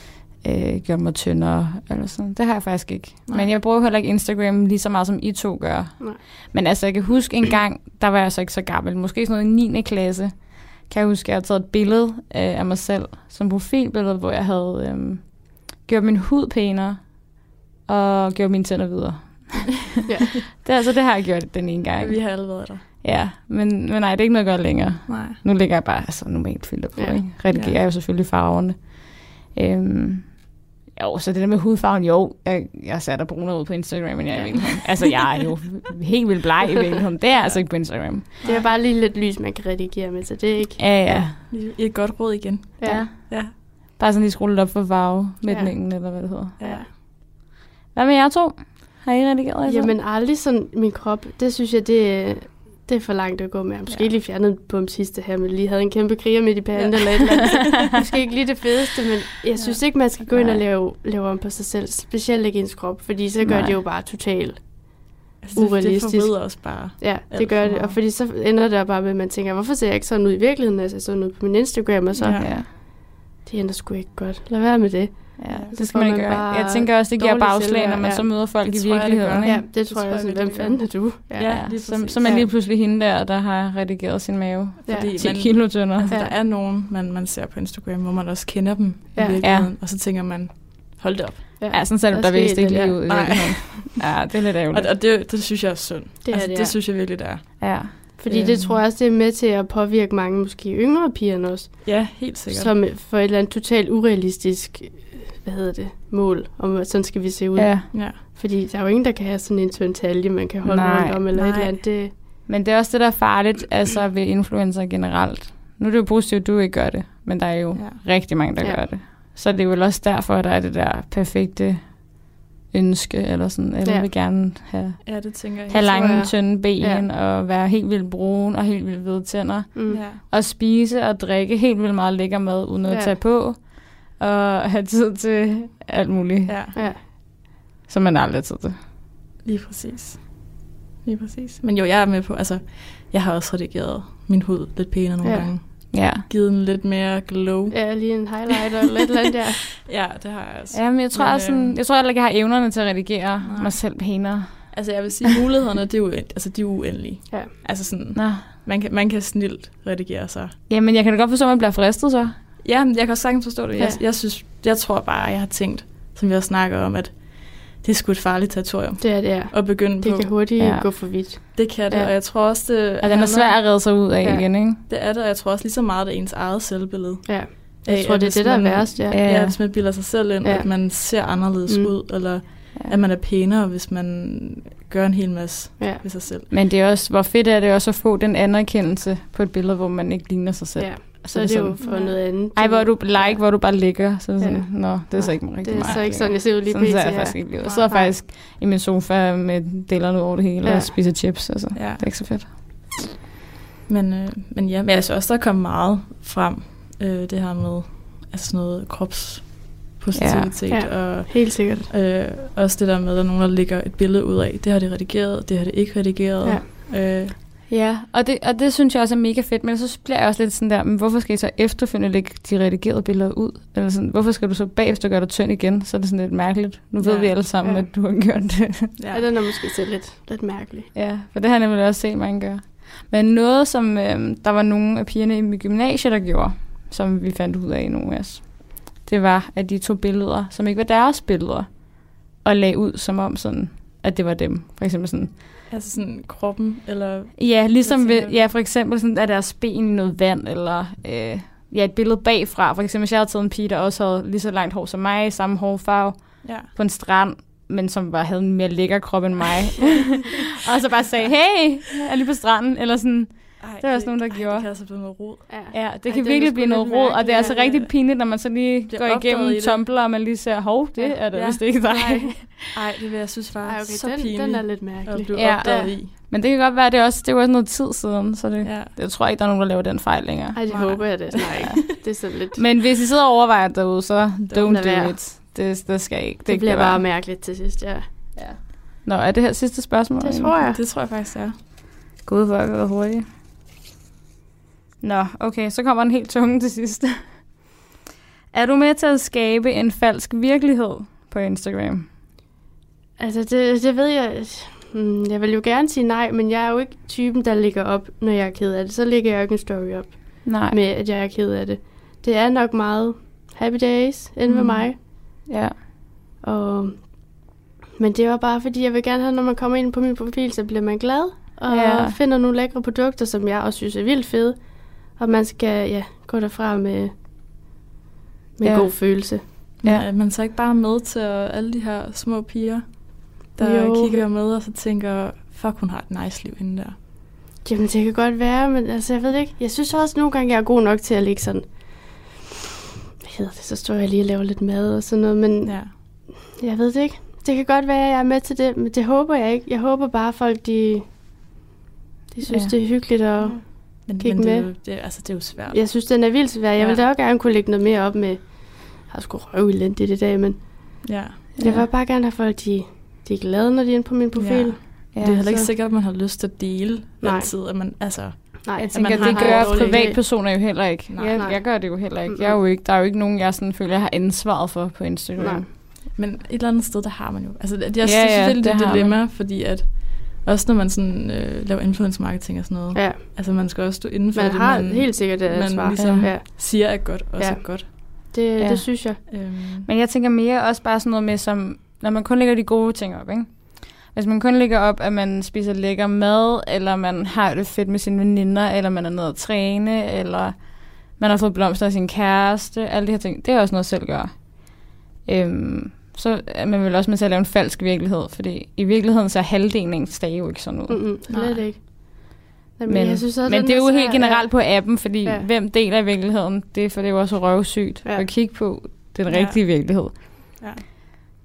øh, gjort mig tyndere, eller sådan. Det har jeg faktisk ikke. Nej. Nej. Men jeg bruger heller ikke Instagram lige så meget, som I to gør. Nej. Men altså, jeg kan huske en gang, der var jeg så ikke så gammel, måske sådan noget i 9. klasse, kan jeg huske, at jeg havde taget et billede øh, af mig selv, som profilbillede, hvor jeg havde øhm, gjort min hud pænere, og gjort mine tænder videre. Ja. Det, altså, det har jeg gjort den ene gang. Vi har alle været der. Ja, men, men nej, det er ikke noget godt længere. Nej. Nu ligger jeg bare altså, normalt filter på, Ja. ja. ikke? Redigerer Ja. ja. jo selvfølgelig farverne. Øhm, jo, så det der med hudfarven, jo, jeg, jeg satte brunere ud på Instagram, men jeg er i Ja. virkeligheden. Altså, jeg er jo helt vildt bleg i virkeligheden. Det er altså ikke på Instagram. Det er bare lige lidt lys, man kan redigere med, så det er ikke... Ja, ja. Lige Et godt råd igen. Ja. Ja. Bare sådan lige skrue lidt op for farvemætningen, ja. eller hvad det hedder. ja. Hvad med jer to? Har I redigeret jer Altså. selv? Jamen aldrig sådan min krop. Det synes jeg, det, er- det er for langt at gå med. Jeg måske Ja. ja. lige fjernet en bum sidste her, men lige havde en kæmpe kriger midt i panden ja. eller et eller andet. Så Måske ikke lige det fedeste, men jeg synes ikke, man skal gå ind og Nej. lave, lave om på sig selv. Specielt ikke ens krop, fordi så gør Nej. det jo bare totalt. Altså, det, det Urealistisk. forvrider os bare. Ja, Alt det gør for det. Og meget. fordi så ender det bare med, at man tænker, hvorfor ser jeg ikke sådan ud i virkeligheden? Altså jeg sådan ud på min Instagram, og så Ja. ja. ja. det ender sgu ikke godt. Lad være med det. Ja, Så det får skal man ikke man gøre. bare Jeg tænker også, det giver dårligt bagslag, når selvværd, man ja. så møder folk Det i tror jeg, det gør. virkeligheden. ikke? Ja, det tror tror jeg jeg også. virkelig, Hvem det fanden gør. er du? Ja. Ja. ja. lige så, præcis. så er man Ja. lige pludselig hende der, der har redigeret sin mave. Fordi 10 man, kilo tyndere. altså, der er nogen, man, man ser på Instagram, hvor man også kender dem Ja. i virkeligheden. Og så tænker man, hold da op. Ja, sådan selv, Der der sker vist ikke det, lige ja. ud. i Nej. virkeligheden. Ja, det er lidt Og, ærgerligt. og det, det synes jeg er synd. Det er altså, det, det ja. synes jeg virkelig, det er. Ja. Fordi Øhm. det tror jeg også, det er med til at påvirke mange måske yngre piger også. Ja, helt sikkert. Som for et eller andet totalt urealistisk, hvad hedder det, mål om, at sådan skal vi se ud. Ja. ja. Ja. Fordi der er jo ingen, der kan have sådan en tynd talje, man kan holde Nej, rundt om, eller et nej. eller andet. Det, Men det er også det, der er farligt altså ved influencer generelt. Nu er det jo positivt, at du ikke gør det, men der er Oh. jo Ja. ja. rigtig mange, der Ja. ja. gør det. Så det er vel også derfor, at der er det der perfekte ønske, eller sådan, eller Ja. ja. vil gerne have, ja, det tænker jeg. have lange, jeg. tynde ben, ja. og være helt vildt brun, og helt vildt hvide tænder. mm. ja. Ja. at spise og drikke helt vildt meget lækker mad, uden at Ja. ja. tage på, og have tid til alt muligt, ja. ja, ja. som man aldrig har tid til. lige præcis. Lige præcis. Men jo, jeg er med på, altså, jeg har også redigeret min hud lidt pænere nogle Ja. ja. gange. Ja. Givet den lidt mere glow. ja, lige en highlighter eller et eller andet der. Ja, det har jeg også. ja men jeg tror, Men, men, sådan, øhm, jeg tror heller ikke, jeg har evnerne til at redigere Nej. nej. mig selv pænere. Altså, jeg vil sige, mulighederne, det er jo, altså, de er uendelige. Ja. Altså sådan, Nå. man kan, man kan snilt redigere sig. Jamen, jeg kan da godt forstå, at man bliver fristet så. Ja, men jeg kan også sagtens forstå det. Jeg, Ja. jeg, synes, jeg tror bare, jeg har tænkt, som vi også snakker om, at det er sgu et farligt territorium Det er det, ja. at begynde Det på. kan hurtigt ja. Ja. gå for vidt. Det kan det, Ja. ja. og jeg tror også, det Og den er svær at redde sig ud af Ja. ja. igen, ikke? Det er det, og jeg tror også lige så meget, det er ens eget selvbillede. Ja. Af, Jeg tror, at det er hvis det, der er man- værst, ja. Ja. Ja, hvis man bilder sig selv ind, Ja. ja. at man ser anderledes Mm. mm. ud, eller Ja. at man er pænere, hvis man gør en hel masse Ja. ved sig selv. Men det er også, hvor fedt er det også at få den anerkendelse på et billede, hvor man ikke ligner sig selv. ja. Så Så er det jo sådan, for Ja. noget andet. Ej, hvor er du like, hvor er du bare ligger. Så er det sådan, Ja. ja. nå, det er så ikke rigtig Det er mig. så ikke sådan, jeg ser ud lige Sådan pt. ser jeg ja. faktisk ikke lige ud. Jeg sidder Nej. faktisk i min sofa med deler ud over det hele Ja. ja. og spiser chips. Altså. Det Ja. er ikke så fedt. Men, øh, men ja, men jeg synes også, der er kommet meget frem, øh, det her med altså sådan noget kropspositivitet, Ja. ja. Ja. og Helt sikkert. øh, også det der med, at der er nogen, der lægger et billede ud af, det har det redigeret, det har det ikke redigeret. Ja. Øh, Ja, og det, og det synes jeg også er mega fedt, men så bliver jeg også lidt sådan der, men hvorfor skal I så efterfølgende lægge de redigerede billeder ud? Eller sådan, hvorfor skal du så bagefter gøre dig tynd igen? Så er det sådan lidt mærkeligt. Nu ved Ja. vi alle sammen, Ja. ja. at du har gjort det. Ja. den er måske så lidt, lidt mærkelig. ja, for det har jeg nemlig også set mange gøre. Men noget, som øh, der var nogle af pigerne i mit gymnasie, der gjorde, som vi fandt ud af i nogle af os, det var, at de tog billeder, som ikke var deres billeder, og lagde ud som om sådan, at det var dem. For eksempel sådan, Altså sådan kroppen, eller... Ja, ligesom Hvad ved, tænker du? ja, for eksempel sådan, at deres ben i noget vand, eller øh, ja, et billede bagfra. For eksempel, hvis jeg havde taget en pige, der også havde lige så langt hår som mig, samme hårfarve, Ja. på en strand, men som bare havde en mere lækker krop end mig. og så bare sagde, hey, jeg er lige på stranden, eller sådan. Ej, Der er også nogen, der ej, gjorde. Det kan altså blive noget rod. Ja, det kan er Ej, virkelig sgu blive lidt noget råd, og det er mærkeligt, altså ja. rigtig pinligt, når man så lige Bliver går opdaget i igennem det. Tumblr, og man lige ser, hov, det Ja. er da Ja. ja. vist ikke dig. Nej. Ej, det vil jeg synes var Ej, okay, okay, så den, pinligt. den er lidt at mærkelig. blive Ja. opdaget Ja. i. Men det kan godt være, det er også, det var også noget tid siden, så det, Ja. jeg tror ikke, der er nogen, der laver den fejl længere. Ej, det Nej. håber jeg da snart ikke. Det er sådan lidt... Men hvis I sidder og overvejer derude, så don't lad være. do it. Det, det skal ikke. Det bliver kan være. bare mærkeligt til sidst, ja. Ja. Nå, er det her sidste spørgsmål? Det tror jeg. Det tror jeg faktisk, det er. Gud, hvor har jeg været hurtig. Nå, okay, så kommer den helt tunge til sidst. Er du med til at skabe en falsk virkelighed på Instagram? Altså, det, det ved jeg... Hmm, Jeg vil jo gerne sige nej, men jeg er jo ikke typen, der ligger op, når jeg er ked af det. Så ligger jeg jo ikke en story op Nej. med, at jeg er ked af det. Det er nok meget happy days inde mm. med Mm. mig. Ja. Og, men det var bare, fordi jeg vil gerne have, når man kommer ind på min profil, så bliver man glad. Og Ja. ja. finder nogle lækre produkter, som jeg også synes er vildt fede. Og man skal ja, gå derfra med, med ja. Ja. god følelse. Ja. Ja. Er øh, man så ikke bare med til øh, alle de her små piger, der Jo. jo. kigger med og så tænker, fuck, hun har et nice liv hende der. Jamen, det kan godt være, men altså, jeg ved det ikke. Jeg synes også nogle gange, jeg er god nok til at ligge sådan... Hvad hedder det? Så står jeg lige og laver lidt mad og sådan noget, men ja. Ja. jeg ved det ikke. Det kan godt være, at jeg er med til det, men det håber jeg ikke. Jeg håber bare, at folk, de, de synes, Ja. ja. det er hyggeligt, og Men, Kig men det, er med. jo- det, altså, det er jo svært. jeg synes, den er vildt svær. Jeg ja. ville Ja. da også gerne kunne lægge noget mere op med... Jeg har sgu røv elendigt i dag, men Ja. ja. jeg vil bare gerne have folk, de, de er glade, når de er inde på min profil. Ja. Ja. Ja, det er heller ikke så- sikkert, at man har lyst til at dele Nej. altid. At man, altså, Nej, Jeg altså, man tænker, har det en gør dårlig privatpersoner jo heller ikke. Nej. jeg, Nej. jeg gør det jo heller ikke. Mm-mm. Jeg er jo ikke. Der er jo ikke nogen, jeg sådan føler, jeg har ansvaret for på Instagram. Nej. men et eller andet sted, der har man jo. Altså, det- jeg Ja, ja, synes, ja, ja, det er lidt det et har dilemma, man. fordi at også når man sådan, øh, laver influence marketing og sådan noget, Ja, altså man skal også stå inden for man det, har man helt sikkert et man ansvar. ligesom- ja. siger er godt, også Ja. er godt. Det, Ja. ja. det synes jeg. Øhm, Men jeg tænker mere også bare sådan noget med, som, når man kun lægger de gode ting op, ikke? Hvis man kun lægger op, at man spiser lækker mad, eller man har det fedt med sine veninder, eller man er nede at træne, eller man har fået blomster af sin kæreste, alle de her ting, det er også noget, selv gør. Øhm, så er man vil også med til at lave en falsk virkelighed, fordi i virkeligheden ser halvdelen af ens dage jo ikke sådan ud. Mm-mm, slet Nej. ikke. Jamen, Men, at men Mm. den det er jo svær, helt generelt på appen, fordi ja. Ja. hvem deler i virkeligheden, det er for det er jo også røvsygt ja. Ja. at kigge på den Ja. rigtige virkelighed. ja.